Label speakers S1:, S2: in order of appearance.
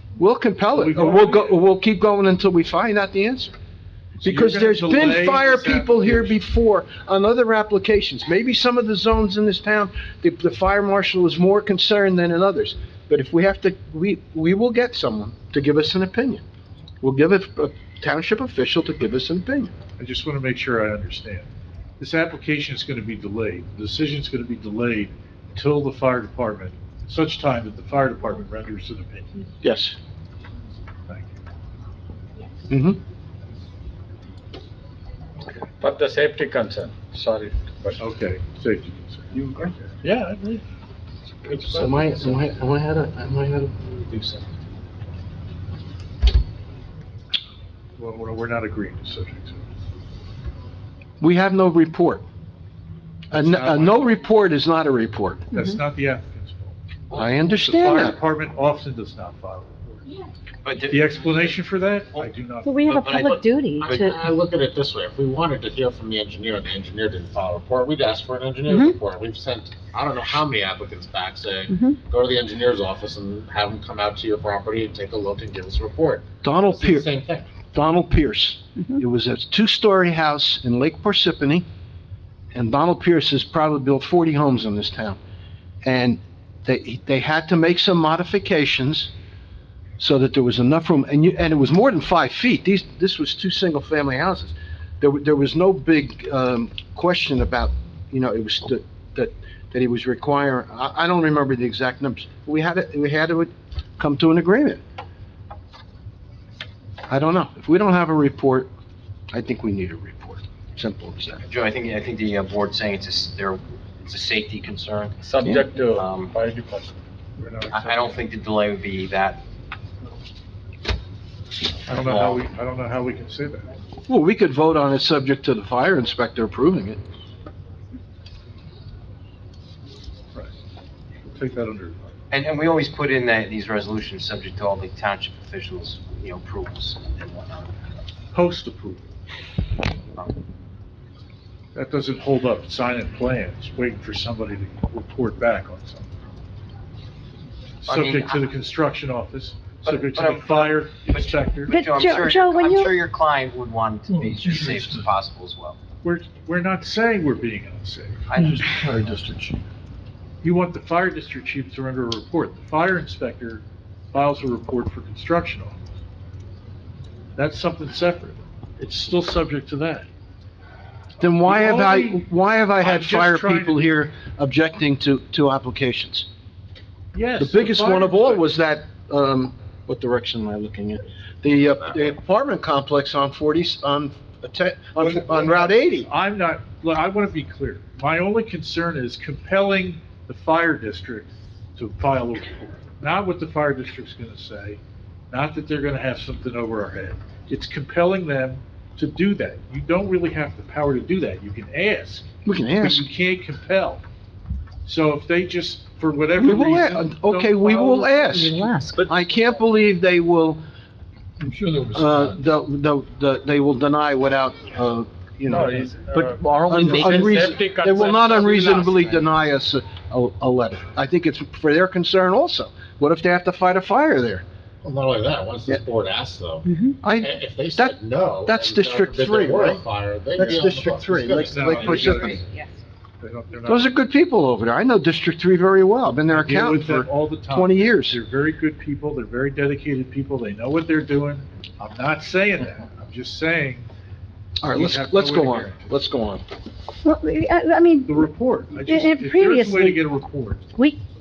S1: We'll compel
S2: We
S1: it.
S2: go-
S1: Or We'll go, we'll keep going until we find out the answer.
S2: So you're
S1: Because
S2: gonna
S1: there's
S2: delay
S1: been fire
S2: this
S1: people here
S2: application.
S1: before on other applications. Maybe some of the zones in this town, the, the fire marshal is more concerned than in others. But if we have to, we, we will get someone to give us an opinion. We'll give a a township official to give us an opinion.
S2: I just wanna make sure I understand. This application is gonna be delayed, the decision's gonna be delayed until the fire department, such time that the fire department renders an opinion.
S1: Yes.
S2: Thank you.
S1: Mm-hmm.
S3: for the safety concern, sorry. but-
S2: Okay, safety concern. You agree? Yeah, I agree.
S4: So am I, am I, am I out of, am I out of? Do so.
S2: Well, we're we're not agreeing to subject to
S1: Mm-hmm.
S2: it.
S1: We have no report. A, n- a no report is not a report.
S2: That's not the applicant's fault.
S1: I
S2: The
S1: understand
S2: fire
S1: that.
S2: department often does not follow.
S4: But,
S2: The
S4: the-
S2: explanation for that, I do not.
S5: But we have a
S4: But- but I-
S5: public duty
S4: I,
S5: to,
S4: I look at it this way, if we wanted to hear from the engineer, and the engineer didn't file a report, we'd ask for an engineer's
S1: Mm-hmm.
S5: Mhm.
S4: report. We've sent, I don't know how many applicants back saying,
S5: Mhm.
S1: Mm-hmm.
S4: go to the engineer's office and have him come out to your property and take a look and give us a report.
S1: Donald
S4: It's the
S1: Pierce,
S4: same thing.
S1: Donald Pierce.
S5: Mhm.
S1: It was a two-story house in Lake Parsippany, and Donald Pierce has probably built 40 homes in this town. And they, they had to make some modifications so that there was enough room, and you, and it was more than five feet. These, this was two single-family houses. There, wa- there was no big, um, question about, you know, it was that, that, that he was requiring, I, I don't remember the exact numbers. We had to, we had to come to an agreement. I don't know. If we don't have a report, I think we need a report. Simple as that.
S6: Joe, I think, I think the uh, board's saying it's a, s- they're, it's a safety concern.
S3: Subject to
S6: Um,
S3: fire department.
S2: We're not
S6: I, I don't think the delay would be that.
S2: I don't know how we, I don't know how we can say that.
S1: Well, we could vote on it subject to the fire inspector approving it.
S2: Right. We'll Take that under.
S6: And, and we always put in that, these resolutions, subject to all the township officials, you know, approvals and whatnot. Um,
S2: Post approval. That doesn't hold up signing plans, waiting for somebody to report back on something.
S6: I mean,
S2: Subject to the
S6: I-
S2: construction office,
S6: But-
S2: subject
S6: but
S2: to
S6: I'm-
S2: the fire inspector.
S5: But
S6: I'm
S5: Joe-
S6: sure-
S5: Joe, when you-
S6: I'm sure your client would want to be
S2: Hmm.
S6: as safe as possible as well.
S2: We're, we're not saying we're being unsafe.
S6: I understand.
S2: You want the fire district chief to render a report. The fire inspector files a report for construction office. That's something separate. It's still subject to that.
S1: Then why have I, why have I
S2: I'm
S1: had
S2: just
S1: fire
S2: trying to-
S1: people here objecting to, to applications?
S2: Yes.
S1: The biggest
S2: fire
S1: one of all
S2: inspector-
S1: was that, um, what direction am I looking at? The, uh, the apartment complex on forty, on, a te- on, on Route eighty.
S2: I'm not, look, I want to be clear. My only concern is compelling the fire district to file a report. Not what the fire district's going to say, not that they're going to have something over our head. It's compelling them to do that. You don't really have the power to do that. You can ask,
S1: We can
S2: but
S1: ask.
S2: you can't compel. So if they just, for whatever
S1: We will,
S2: reason.
S1: a-
S2: don't
S1: okay, we
S2: file a
S1: will
S2: report-
S1: ask.
S5: you'll ask.
S1: I can't believe they will,
S7: I'm sure there was.
S1: uh, the, the, the, they will deny without, uh, you know.
S3: No, it's, uh,
S1: But are
S3: we-
S1: unreason,
S3: Safety
S1: they will not
S3: concerns.
S1: unreasonably deny us a, a a letter. I think it's for their concern also. What if they have to fight a fire there?
S4: Well, Not only that, once this
S1: Yeah.
S4: board asks though,
S5: Mhm.
S1: I,
S4: i- if they
S1: that-
S4: said no.
S1: that's
S4: and God
S1: District
S4: forbid there
S1: Three,
S4: were a
S1: right?
S4: fire, they'd
S1: That's
S4: be on the
S1: District
S4: hook.
S1: Three,
S4: It's gonna
S1: like-
S4: stop.
S1: like
S4: You
S1: Parsippany.
S4: gotta-
S2: They don't- they're not-
S1: those are good people over there. I know District Three very well. I've been their
S2: I deal
S1: accountant
S2: with
S1: for
S2: them all the time.
S1: 20 years.
S2: They're very good people, they're very dedicated people, they know what they're doing. I'm not saying that, I'm just saying
S1: All right,
S2: You
S1: let's,
S2: have no
S1: let's
S2: way to
S1: go on,
S2: guarantee.
S1: let's go on.
S5: Well, I I
S2: the
S5: mean,
S2: report. I just-
S5: And- and
S2: if there's a way to
S5: previously-
S2: get a report.
S5: we,